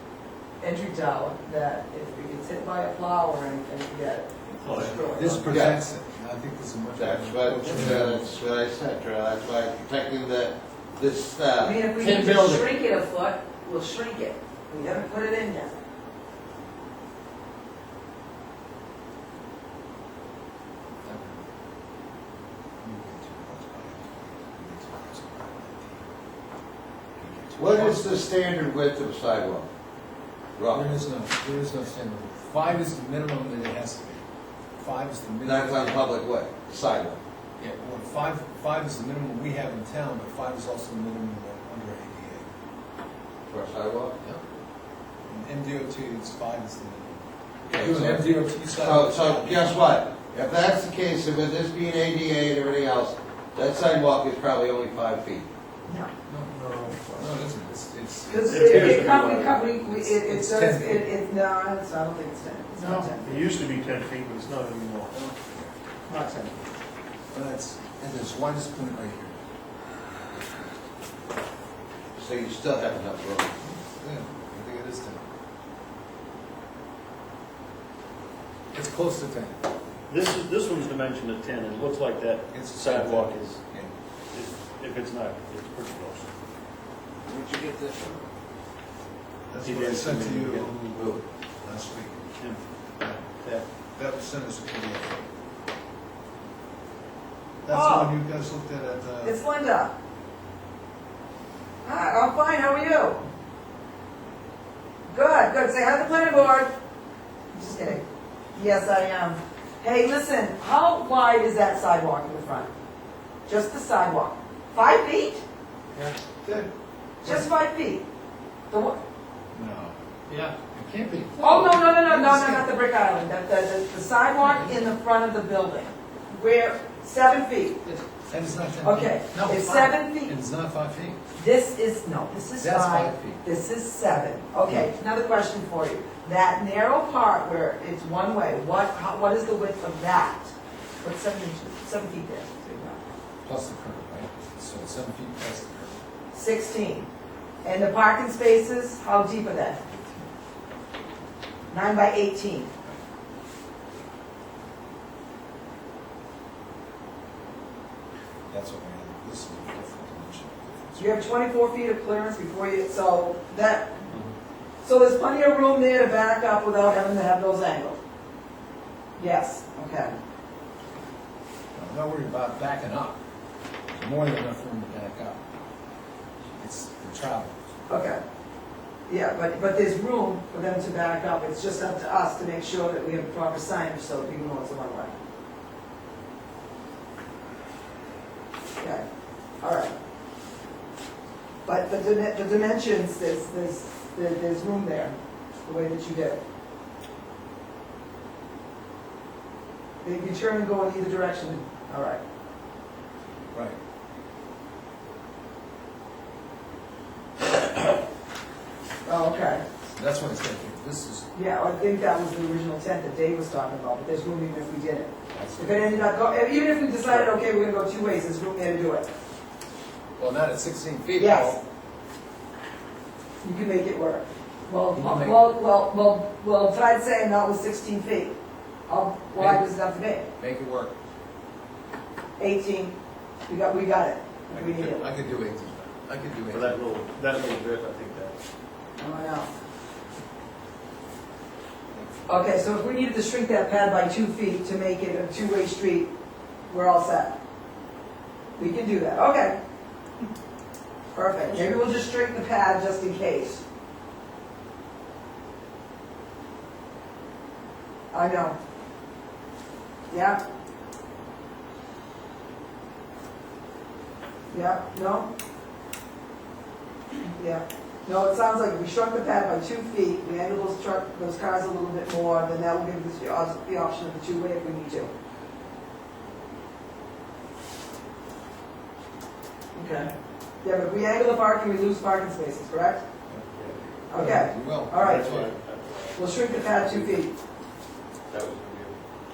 entry tower that if it gets hit by a flower or anything, you get destroyed. Oh, This protects it, and I think this is much. That's what, uh, that's what I said, Charlie, that's why I'm protecting the, this, uh, I mean, if we tin can just building. shrink it a foot, we'll shrink it. We gotta put it in there. What is the standard width of sidewalk? Rock, There is no, there is no standard. Five is the minimum that it has to be. Five is the minimum. that's on public way, sidewalk. Yeah, well, five, five is the minimum we have in town, but five is also the minimum under ADA. For a sidewalk? In MDOT, it's five is the minimum. Okay, Do so- an MDOT So, sidewalk. so guess what? If that's the case, and with this being ADA and everything else, that sidewalk is probably only five feet. No, no, no, it isn't. It's, it's. Because It it, appears to it be come, like it come, we, we- it, it It's does, ten. it, it, no, it's, I don't think it's ten, it's not ten. It used to be ten feet, but it's not anymore. Not ten. Well, it's, and there's one just put it right here. So you still have enough room. Yeah, I think it is ten. It's close to ten. This is, this one's dimension of ten, and it looks like that It's- sidewalk is, Yeah. is- if it's not, it's pretty close. Where'd you get this from? That's It what I is sent to ten, you yeah. Lou, last week. And That, that- that was sent as a PDF. That's the Oh. one you guys looked at at, uh, It's Linda. Hi, I'm fine, how are you? Good, good, say hi to the planning board. Just kidding. Yes, I am. Hey, listen, how wide is that sidewalk in the front? Just the sidewalk? Five feet? that- Just five feet? The one, no. Yeah, It can't be. oh, no, no, no, no, no, no, not the brick island, the, the, the sidewalk in the front of the building. Where, seven feet, And it's not ten feet. okay. No, It's five. seven feet. It's not five feet? This is, no, this is That's five, five feet. this is seven. Okay, another question for you. That narrow part where it's one way, what, how- what is the width of that? What's seven inches, seven feet there? Plus the curb, right? So it's seven feet plus the curb. Sixteen. And the parking spaces, how deep are they? Nine by eighteen. That's what we have, this is a different dimension. So you have twenty-four feet of clearance before you, so that, Mm-hmm. so there's plenty of room there to back up without having to have those angled? Yes, okay. I'm not worried about backing up. There's More than enough room to back up. It's the travel. Okay. Yeah, but, but there's room for them to back up, it's just up to us to make sure that we have proper signage, so people know it's a one-way. Okay, all right. But the, dimen- the dimensions, there's, there's, there- there's room there, the way that you did it. They can turn and go in either direction, all right. Right. Oh, okay. That's what it's gonna be. This is, Yeah, I think that was the original intent that Dave was talking about, but there's room even if we did it. that's, If it ended up, go- even if we decided, okay, we're gonna go two ways, there's room there to do it. well, not at sixteen feet. Yes. You can make it work. Well, You can make- well, well, well, well, if I'd say that was sixteen feet, how wide Maybe. was enough to make? Make it work. Eighteen, we got, we got it, I if we could need do- it. I could do eighteen. I could do For eighteen. that little, that little bit, I think that, Oh, yeah. Okay, so if we needed to shrink that pad by two feet to make it a two-way street, we're all set. We can do that, okay. Perfect, maybe we'll just shrink the pad just in case. I know. Yeah? Yeah, no? Yeah. No, it sounds like if we shrunk the pad by two feet, we handle those truck, those cars a little bit more, then that will give us the op- the option of the two-way if we need to. Okay. Yeah, but if we angle the parking, we lose parking spaces, correct? Okay, You will. all right, that's why, we'll shrink the pad two feet that was weird.